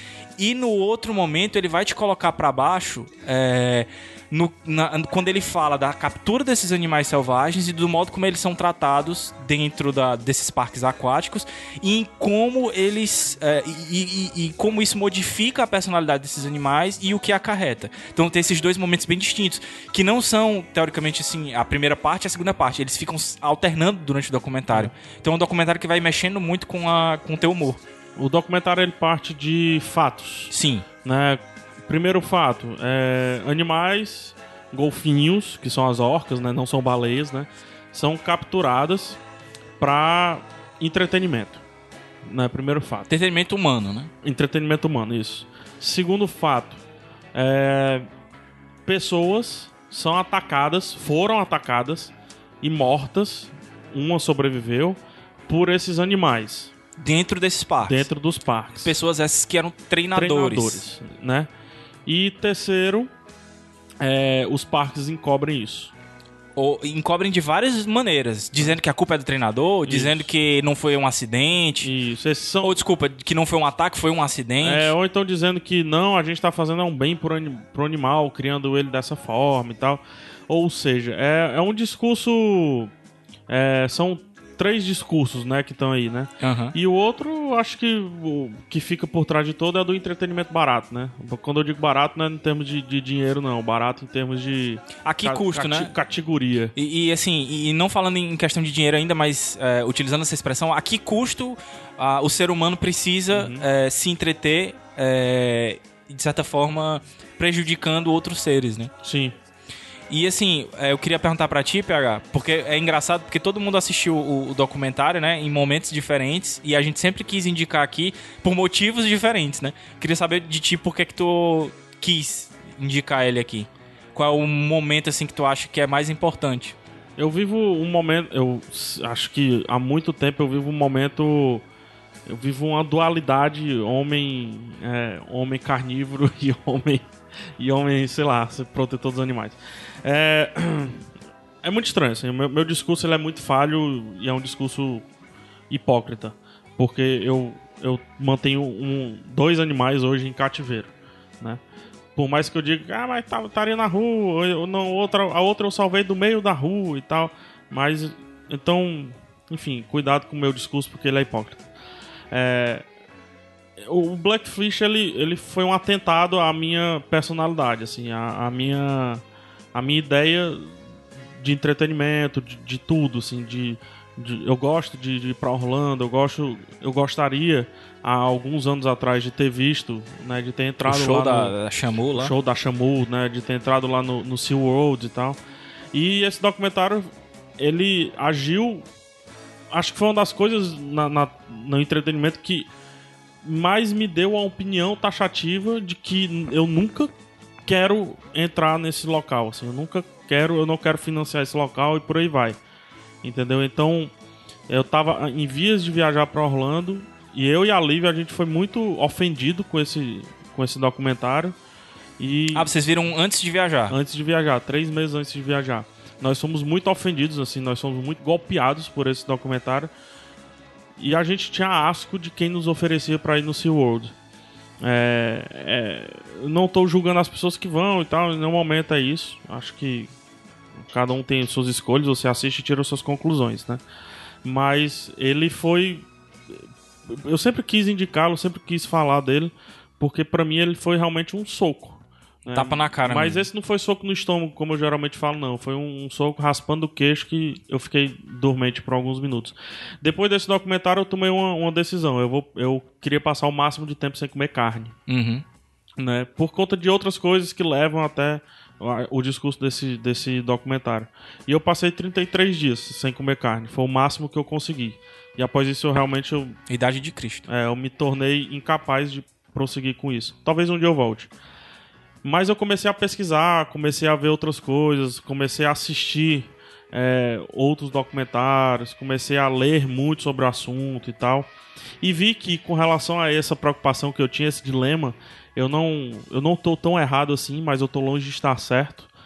E no outro momento, ele vai te colocar pra baixo é, no- na- quando ele fala da captura desses animais selvagens e do modo como eles são tratados dentro da- desses parques aquáticos e em como eles é, e, e- e como isso modifica a personalidade desses animais e o que acarreta. Então tem esses dois momentos bem distintos que não são teoricamente assim a primeira parte e a segunda parte. Eles ficam s- alternando durante o documentário. Então é um documentário que vai mexendo muito com a com o teu humor. O documentário ele parte de fatos. Sim. né? Primeiro fato, é, animais, golfinhos, que são as orcas, né? Não são baleias, né? São capturadas para entretenimento, né? Primeiro fato. Entretenimento humano, né? Entretenimento humano, isso. Segundo fato, é, pessoas são atacadas, foram atacadas e mortas, uma sobreviveu, por esses animais Dentro desses parques. dentro dos parques. Pessoas essas que eram treinadores. treinadores, né? E terceiro, é, os parques encobrem isso. ou encobrem de várias maneiras, dizendo que a culpa é do treinador, dizendo que não foi um acidente, Isso, esses são. ou desculpa, que não foi um ataque, foi um acidente. É, ou então dizendo que não, a gente tá fazendo um bem pro, ani- pro animal, criando ele dessa forma e tal. Ou seja, é, é um discurso. é, são três discursos, né, que estão aí, né? Aham. E o outro, acho que o que fica por trás de todo é do entretenimento barato, né? Quando eu digo barato, não é em termos de, de dinheiro, não. Barato em termos de. A que ca- custo, cate- né? Categoria. E, e, assim, e não falando em questão de dinheiro ainda, mas é, utilizando essa expressão, a que custo ah, o ser humano precisa Uhum. é, se entreter, é, de certa forma, prejudicando outros seres, né? Sim. E assim, é, eu queria perguntar pra ti, PH, porque é engraçado, porque todo mundo assistiu o, o documentário, né, em momentos diferentes, e a gente sempre quis indicar aqui por motivos diferentes, né? Queria saber de ti por que que tu quis indicar ele aqui. Qual é o momento, assim, que tu acha que é mais importante? Eu vivo um momento, eu s- acho que há muito tempo eu vivo um momento, eu vivo uma dualidade homem, é, homem carnívoro e homem e homem, sei lá, protetor dos animais. É, é muito estranho, assim, o meu, meu discurso ele é muito falho e é um discurso hipócrita, porque eu eu mantenho um, dois animais hoje em cativeiro, né? Por mais que eu diga, ah, mas tá- estaria na rua, ou não, outra, a outra eu salvei do meio da rua e tal. Mas, então, enfim, cuidado com o meu discurso porque ele é hipócrita. É, o Blackfish, ele, ele foi um atentado à minha personalidade, assim, à, à minha, à minha ideia de entretenimento, de, de tudo, assim, de, de- eu gosto de, de ir pra Orlando, eu gosto, eu gostaria há alguns anos atrás de ter visto, né, de ter O entrado show lá da, no- da Shamu lá? show da Shamu, né? De ter entrado lá no, no Sea World e tal. E esse documentário, ele agiu. Acho que foi uma das coisas na, na- no entretenimento que mais me deu a opinião taxativa de que n- eu nunca quero entrar nesse local. Assim, eu nunca quero, eu não quero financiar esse local e por aí vai. Entendeu? Então, eu tava em vias de viajar pra Orlando e eu e a Lívia a gente foi muito ofendido com esse com esse documentário e Ah, vocês viram antes de viajar. antes de viajar, três meses antes de viajar. Nós somos muito ofendidos, assim, nós somos muito golpeados por esse documentário. E a gente tinha asco de quem nos oferecia pra ir no SeaWorld. É, é, eu não tô julgando as pessoas que vão e tal, em nenhum momento é isso. Acho que cada um tem suas escolhas, você assiste e tira suas conclusões, né? Mas ele foi. Eu sempre quis indicá-lo, sempre quis falar dele, porque pra mim ele foi realmente um soco. né? Tapa na cara Mas mesmo. esse não foi soco no estômago, como eu geralmente falo, não. Foi um, um soco raspando o queixo que eu fiquei dormente por alguns minutos. Depois desse documentário, eu tomei uma, uma decisão. Eu, vou, eu queria passar o máximo de tempo sem comer carne Uhum. né? Por conta de outras coisas que levam até a- o discurso desse, desse documentário. E eu passei 33 dias sem comer carne, foi o máximo que eu consegui. E após isso eu realmente eu, Idade de Cristo. é, eu me tornei incapaz de prosseguir com isso. Talvez um dia eu volte. Mas eu comecei a pesquisar, comecei a ver outras coisas, comecei a assistir é, outros documentários, comecei a ler muito sobre o assunto e tal. E vi que com relação a essa preocupação que eu tinha, esse dilema, eu não, eu não tô tão errado assim, mas eu tô longe de estar certo.